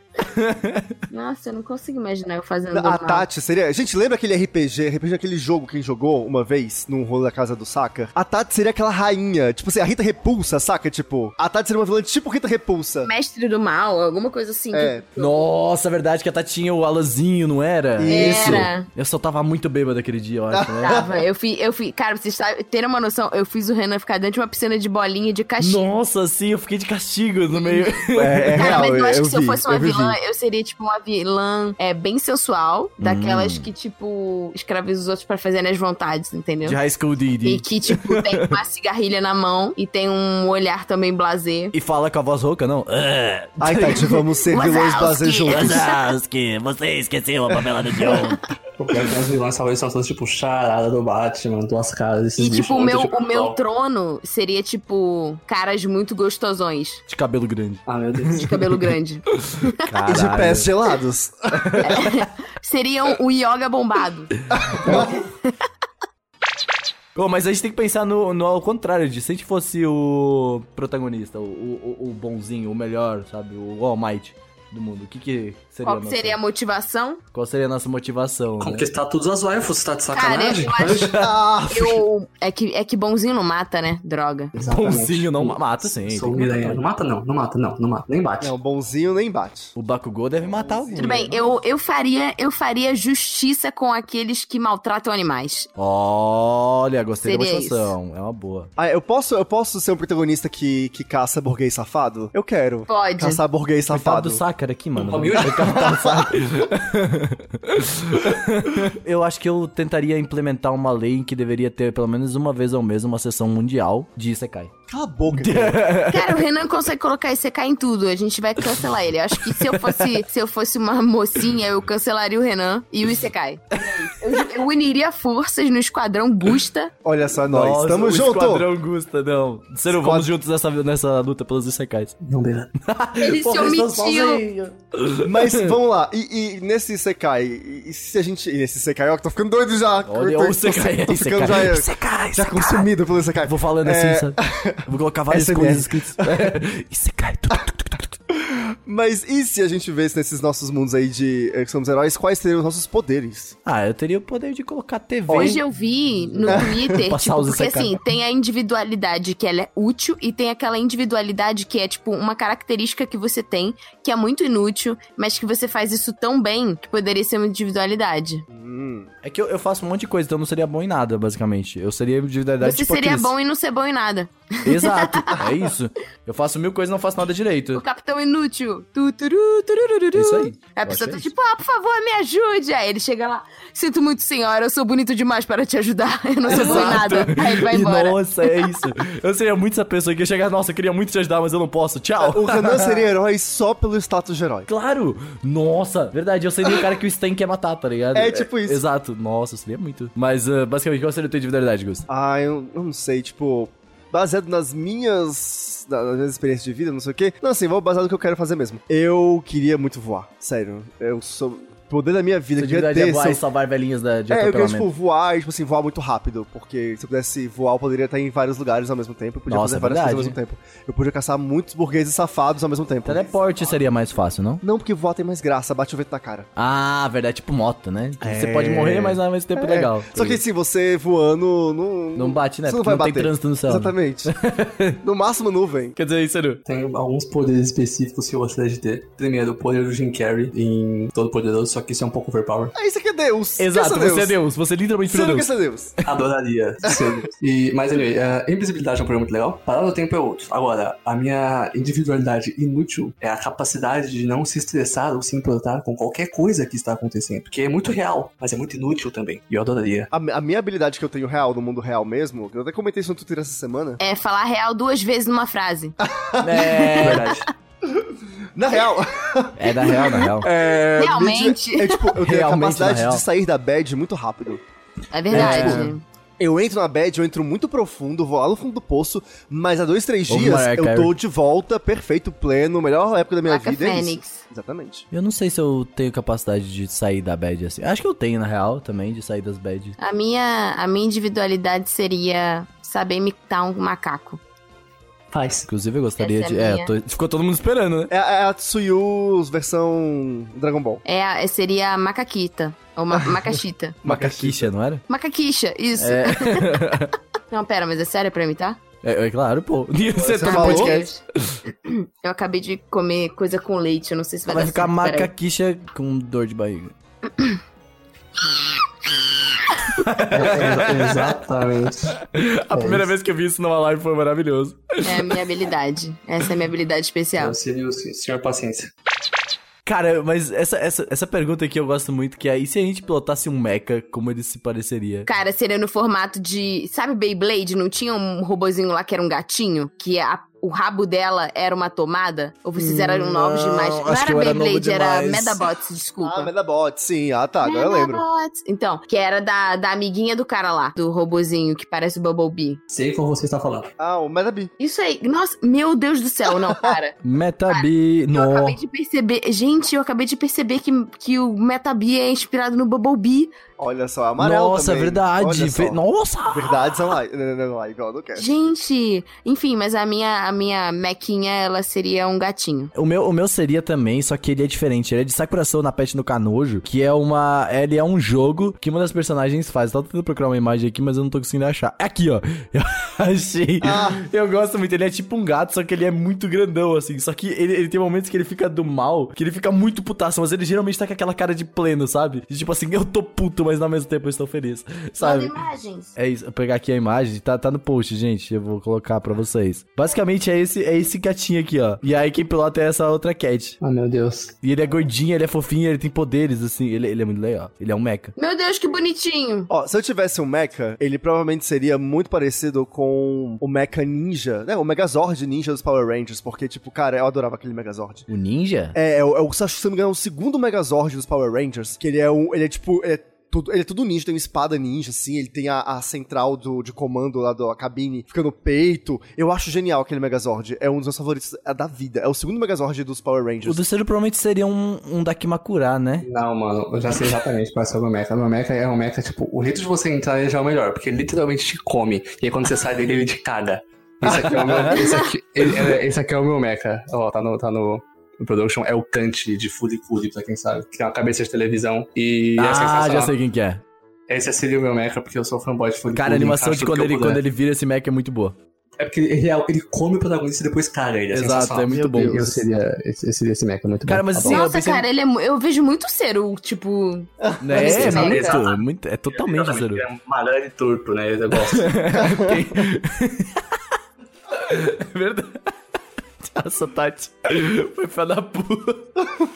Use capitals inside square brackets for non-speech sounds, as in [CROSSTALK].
Nossa, eu não consigo imaginar eu fazendo A mal. Ah, Tati seria. Gente, lembra aquele RPG? RPG é aquele jogo que a gente jogou uma vez num rolo da casa do Saka? A Tati seria aquela rainha. Tipo assim, a Rita Repulsa, saca? Tipo, a Tati seria uma vilã tipo Rita Repulsa. Mestre do mal, alguma coisa assim. que É. Nossa, é verdade que a Tati tinha o Alanzinho, não era? Isso. Era. Eu só tava muito bêbado aquele dia, eu acho, né? É. [LAUGHS] Tava, eu fiz, eu fiz. Cara, pra vocês sabem- terem uma noção, eu fiz o Renan ficar dentro de uma piscina de bolinha de caixinha. Nossa, sim, eu fiquei de castigo no [LAUGHS] meio. É, é Cara, real, mas eu acho que eu se eu vi, fosse uma vi. vilã, eu seria, tipo, uma vilã é, bem sensual, daquelas Hum. que, tipo, escraviza os outros pra fazerem as vontades, entendeu? De High School E Didi. que, tipo, tem uma cigarrilha na mão e tem um olhar também blazer. E fala com a voz rouca, não? Ah, Ai, Tati, vamos ser vilões blazer Wazowski. juntos. Wazowski, você esqueceu a Pamela do John. O pior é que meus vilões talvez são todos tipo charada do Batman, duas caras. Esses E, bichos tipo, o muito, meu, tipo, o meu igual. trono seria, tipo, caras muito gostosões, [LAUGHS] De cabelo grande. Ah, meu Deus. [LAUGHS] de cabelo grande. É. E de pés gelados. Seriam o yoga bombado. Pô, mas a gente tem que pensar no, no ao contrário disso. Se a gente fosse o protagonista, o, o, o bonzinho, o melhor, sabe? O All Might do mundo. O que que seria, a Qual que nossa, seria a motivação? qual seria a nossa motivação, né? Conquistar todas as waifus, você tá de Cara, sacanagem? eu acho Ah, que eu... É que, é que bonzinho não mata, né? Droga. Exatamente. Bonzinho não ma- mata, sim. tem Sou que matar. Miranha. Não mata, não, não mata, não, não mata, nem bate. não, bonzinho nem bate. O Bakugou deve matar alguém. né? Tudo bem, eu, eu, faria, eu faria justiça com aqueles que maltratam animais. Olha, gostei da Seria motivação. É uma boa. Ah, eu posso, eu posso ser um protagonista que, que caça burguês safado? Eu quero. Pode. Caçar burguês Coitado do safado. Sakura aqui, mano. Humilde. Coitado do Sakura. [LAUGHS] eu acho que eu tentaria implementar uma lei em que deveria ter pelo menos uma vez ao mês uma sessão mundial de Isekai. Cala a boca. cara. Cara, o Renan consegue colocar esse CK em tudo. A gente vai cancelar ele. Eu acho que se eu fosse, se eu fosse uma mocinha, eu cancelaria o Renan e o Isekai. Eu, eu uniria forças no esquadrão Gusta. Olha só, nós. Nossa, Tamo o junto. Esquadrão Gusta, não. Você não vamos juntos nessa, nessa luta pelos Isekais. Não, beleza. Ele Tipo, se omitiu. [LAUGHS] Mas vamos lá, e, e nesse Sekai, e e se a gente. E nesse Sekai, ó, que tô ficando doido já. Olha tô, o Isekai. tô ficando já, Isekai, já Isekai, Isekai. consumido pelo Sekai. Vou falando É, assim, sabe? Vou colocar várias SMR. coisas escritas. [LAUGHS] é Isekai. tu, tu, tu, tu, tu, tu. Mas e se a gente vê nesses nossos mundos aí de eh, que somos heróis, quais seriam os nossos poderes? Ah, eu teria o poder de colocar TV. Hoje eu vi no Twitter, Passar tipo, os porque ICK. assim, tem a individualidade que ela é útil e tem aquela individualidade que é, tipo, uma característica que você tem, que é muito inútil, mas que você faz isso tão bem que poderia ser uma individualidade. Hum. É que eu, eu faço um monte de coisa, então eu não seria bom em nada, basicamente. Eu seria individualidade você tipo seria aqueles- bom em não ser bom em nada. Exato, é isso. Eu faço mil coisas e não faço nada direito. O capitão inútil. Tu, turu, turururu. É isso aí. A Eu pessoa tá acho é tipo, ah, por favor, me ajude. Aí ele chega lá, sinto muito, senhora, eu sou bonito demais para te ajudar. [LAUGHS] Eu não sou bom em Exato. nada. Aí ele vai E, embora. Nossa, é isso. Eu seria muito essa pessoa que ia chegar, nossa, eu queria muito te ajudar, mas eu não posso. Tchau. O Renan seria herói só pelo status de herói. Claro! Nossa, verdade, eu seria o cara que o Stan quer matar, tá ligado? É, tipo isso. Exato. Nossa, eu seria muito. Mas, ah, basicamente, qual seria a tua individualidade, Gus? Ah, eu eu não sei, tipo. Baseado nas minhas. na- nas minhas experiências de vida, não sei o quê. Não, assim, vou baseado no que eu quero fazer mesmo. Eu queria muito voar. Sério. Eu sou. o Poder da minha vida, Sua eu queria individualidade é ter. voar e Seu... salvar velhinhas da, de É, eu queria, atropelamento. tipo, voar e, tipo assim, voar muito rápido. Porque se eu pudesse voar, eu poderia estar em vários lugares ao mesmo tempo. Eu podia Nossa, fazer várias é coisas ao mesmo tempo. Eu podia caçar muitos burgueses safados ao mesmo tempo. Teleporte seria mais fácil, não? Não, porque voar tem mais graça, bate o vento na cara. Ah, verdade, tipo moto, né? Você É. pode morrer, mas ao mesmo tempo é É. legal. Só que se você voando, não. Não bate, né? Você não Porque vai não tem bater. trânsito no céu, né? Exatamente. [LAUGHS] no máximo, nuvem. Quer dizer, isso é não. Tem alguns poderes específicos que eu gostaria de ter. Primeiro, o poder do Jim Carrey em Todo Poderoso, só que isso é um pouco overpower. Ah, isso aqui é Deus. Exato, Quer ser você é Deus. Você literalmente Você virou não quer Deus. ser Deus. [LAUGHS] Adoraria ser. E, mas anyway, a invisibilidade é um programa muito legal. Parado do tempo é outro. Agora, a minha individualidade inútil é a capacidade de não se estressar ou se importar com qualquer coisa que está acontecendo. Porque é muito real, mas é muito inútil também. E eu adoraria. A, a minha habilidade que eu tenho real, no mundo real mesmo, eu até comentei isso no Twitter essa semana. É falar real duas vezes numa frase. É É, [LAUGHS] verdade. Na real, é da real, na real. [LAUGHS] é. Realmente. [LAUGHS] É tipo, eu tenho a Realmente, na capacidade real. de sair da bad muito rápido. É verdade. Eu entro na bad, eu entro muito profundo, vou lá no fundo do poço, mas há dois, três Ouve dias Mariah eu Carey. tô de volta, perfeito, pleno, melhor época da minha Placa vida. é isso. Fênix. Exatamente. Eu não sei se eu tenho capacidade de sair da bad assim. Acho que eu tenho, na real, também, de sair das bad. A minha, a minha individualidade seria saber imitar um macaco. Faz. Inclusive, eu gostaria Essa é de. a É, minha. tô- ficou todo mundo esperando, né? É, é a Tsuyu versão Dragon Ball. É, a- seria a macaquita. Ou ma macaxita. Macaquicha, não era? Macaquixa, isso. É, [LAUGHS] Não, pera, mas é sério pra imitar? é, é claro, pô. [LAUGHS] Você Você tá no falou? podcast. Eu acabei de comer coisa com leite, eu não sei se vai, Vai dar ficar certo, peraí. macaquicha com dor de barriga. É, Exatamente. A primeira vez que eu vi É isso numa live foi maravilhoso. É a minha habilidade. Essa é a minha habilidade especial. Eu seria o senhor paciência. Cara, mas essa, essa, essa pergunta aqui eu gosto muito, que é, e se a gente pilotasse um mecha, como ele se pareceria? Cara, seria no formato de. Sabe Beyblade? Não tinha um robozinho lá que era um gatinho? Que a- o rabo dela era uma tomada? Ou vocês eram Não, novos demais? Não acho era que eu era novo Beyblade, era demais. Medabots, desculpa. Ah, Medabot, sim. Ah, tá, agora eu lembro. Medabots. Então, que era da, da amiguinha do cara lá, do robozinho que parece o Bumblebee. Sei como você está falando. Ah, o Medabi. Isso aí, nossa, meu Deus do céu, não, [LAUGHS] para. Ah, Metabi, Eu no. acabei de perceber, gente, eu acabei de perceber que, que o Metabee é inspirado no Bumblebee. Olha só, amarelo Nossa, é também. verdade. Olha só. Ve- Nossa! Verdades são live. Não, não, não, live, ó, não quero. Gente, enfim, mas a minha, a minha mequinha, ela seria um gatinho. O meu, o meu seria também, só que ele é diferente. Ele é de Sakura Soul na Pet no Canojo, que é uma. Ele é um jogo que uma das personagens faz. Eu tava tentando procurar uma imagem aqui, mas eu não tô conseguindo achar. É Aqui, ó. [LAUGHS] Eu achei. Eu gosto muito. Ele é tipo um gato, só que ele é muito grandão, assim. Só que ele, ele tem momentos que ele fica do mal, que ele fica muito putaço, mas ele geralmente tá com aquela cara de pleno, sabe? De tipo assim, eu tô puto, mas ao mesmo tempo eu estou feliz, sabe? imagens. É isso, eu pegar aqui a imagem, tá, tá no post, gente. Eu vou colocar pra vocês. Basicamente é esse, é esse gatinho aqui, ó. E aí quem pilota é essa outra cat. Ah, meu Deus. E ele é gordinho, ele é fofinho, ele tem poderes, assim. Ele, ele é muito legal. Ele é um mecha. Meu Deus, que bonitinho. Ó, se eu tivesse um Mecha, ele provavelmente seria muito parecido com o Mecha Ninja, né? O Megazord Ninja dos Power Rangers, porque, tipo, cara, eu adorava aquele Megazord. O ninja? É, é, o- é o, se eu não me engano, é o segundo Megazord dos Power Rangers, que ele é um, ele é tipo, ele é tudo, ele é tudo ninja, tem uma espada ninja, assim, ele tem a, a central do, de comando lá da cabine, fica no peito. Eu acho genial aquele Megazord, é um dos meus favoritos é da vida, é o segundo Megazord dos Power O Rangers. terceiro provavelmente seria um, um Dakimakura, né? Não, mano, eu já sei exatamente qual é o seu mecha. O meu mecha é um mecha, tipo, o jeito de você entrar ele já é o melhor, porque ele literalmente te come. E aí quando você sai dele, ele te caga. Esse aqui [LAUGHS] é o meu. Esse aqui, ele- é- esse aqui é o meu mecha. Ó, tá no. Tá no... no production é o Kant de Fuliculi, pra quem sabe, que é uma cabeça de televisão e é ah, sensacional. já sei quem que é. Esse seria o meu mecha, porque eu sou fanboy de Fuliculi. Cara, a animação de quando ele, quando ele... ele vira esse mecha é muito boa. É porque ele, ele- ele come o protagonista e depois caga ele, é Exato, é sensacional. muito bom. Eu seria, esse, seria esse mecha, muito Cara, bom. mas Tá assim, bom. eu Nossa, pensei- cara, ele é, mu- eu vejo muito ser o tipo. Né? Esse É, é muito, legal. muito. É totalmente zero. [LAUGHS] É magrelo e torto, né? Eu gosto. Tem- É verdade. [LAUGHS] Nossa, Tati. Foi fé da puta.